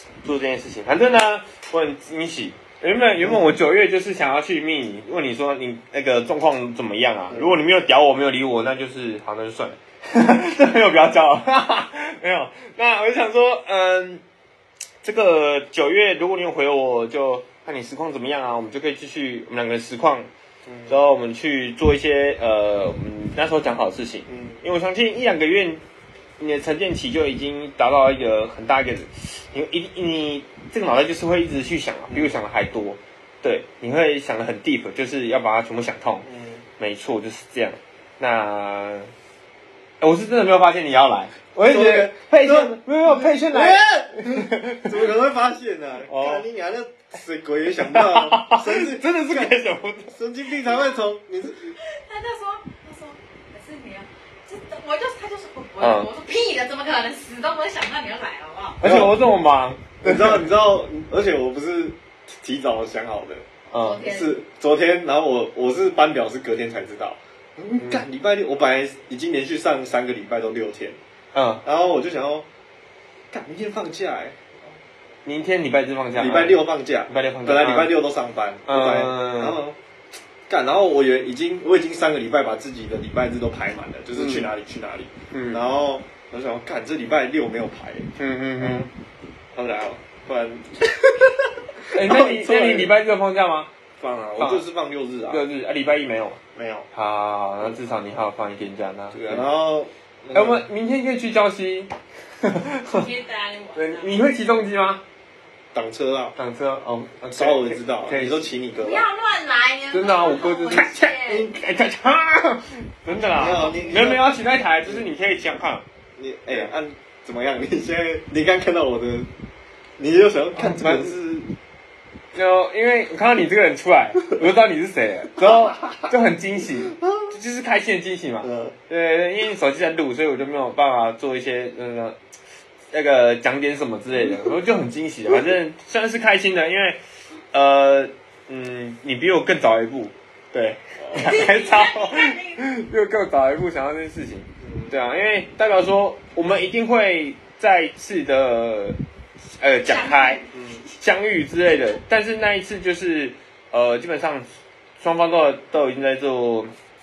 做这件事情。反正呢，我很惊喜。原本原本我九月就是想要去密你，问你说你那个状况怎么样啊？如果你没有屌我，没有理我，那就是好，那就算了，这没有不要交了，哈哈没有。那我就想说，嗯，这个九月如果你有回我，就看你实况怎么样啊，我们就可以继续我们两个人实况嗯，之后我们去做一些呃，我们那时候讲好的事情，嗯，因为我相信一两个月，你的沉淀期就已经达到一个很大一个，你一你这个脑袋就是会一直去想啊，嗯比我想的还多，对，你会想的很 deep，就是要把它全部想通，嗯，没错，就是这样。那呃我是真的没有发现你要来，我就觉得佩说炫没有没有佩炫来，哎怎么可能会发现呢？哦看你娘的，死鬼也想到，神经真的是干什么？神经病才会从你是他就说，他说可是你要，这我就他就说我不会，嗯我说屁的，怎么可能，死都不会想到你要来，好不好？而且我这么忙，你知道，你知道，而且我不是提早想好的，嗯天是昨天，然后我我是班表是隔天才知道。嗯，干礼拜六，我本来已经连续上三个礼拜都六天，嗯，然后我就想要，干明天放假哎、明天礼拜日放假，礼拜六放假礼，拜六放假，本来礼拜嗯六都上班，嗯我本来然后干，然后我也已经我已经三个礼拜把自己的礼拜日都排满了，就是去哪里去哪里，嗯然后我想干这礼拜六没有排、嗯嗯嗯。后来哦，不然 哎，那你错那了你礼拜六放假吗？放啊，放我啊就是放六日啊，六日啊，礼拜一没有。没有。好，那至少你还有放一天假那。对啊，然后，哎，我们明天可以去礁溪。 今天带你玩对啊，，你会骑重机吗？挡车啊，挡车哦，OK，稍微知道啊，可以你说骑你哥不吧，要乱来，你真的啊，我哥 就是是，哎咔嚓真的没啦有，你你没有没有要骑那台，就是你可以想看，你哎，按、怎么样？你 现在你刚看到我的，你就哦想要看这个是，就因为我看到你这个人出来，我就知道你是谁了，之后就很惊喜，这就是开心的惊喜嘛。呃，对，因为手机在录，所以我就没有办法做一些那个那个讲点什么之类的，我就很惊喜。反正虽然是开心的，因为呃嗯，你比我更早一步，对，还早，比我更早一步想到这件事情。对啊，因为代表说我们一定会再次的呃讲开嗯，相遇之类的，但是那一次就是呃基本上双方都都已经在做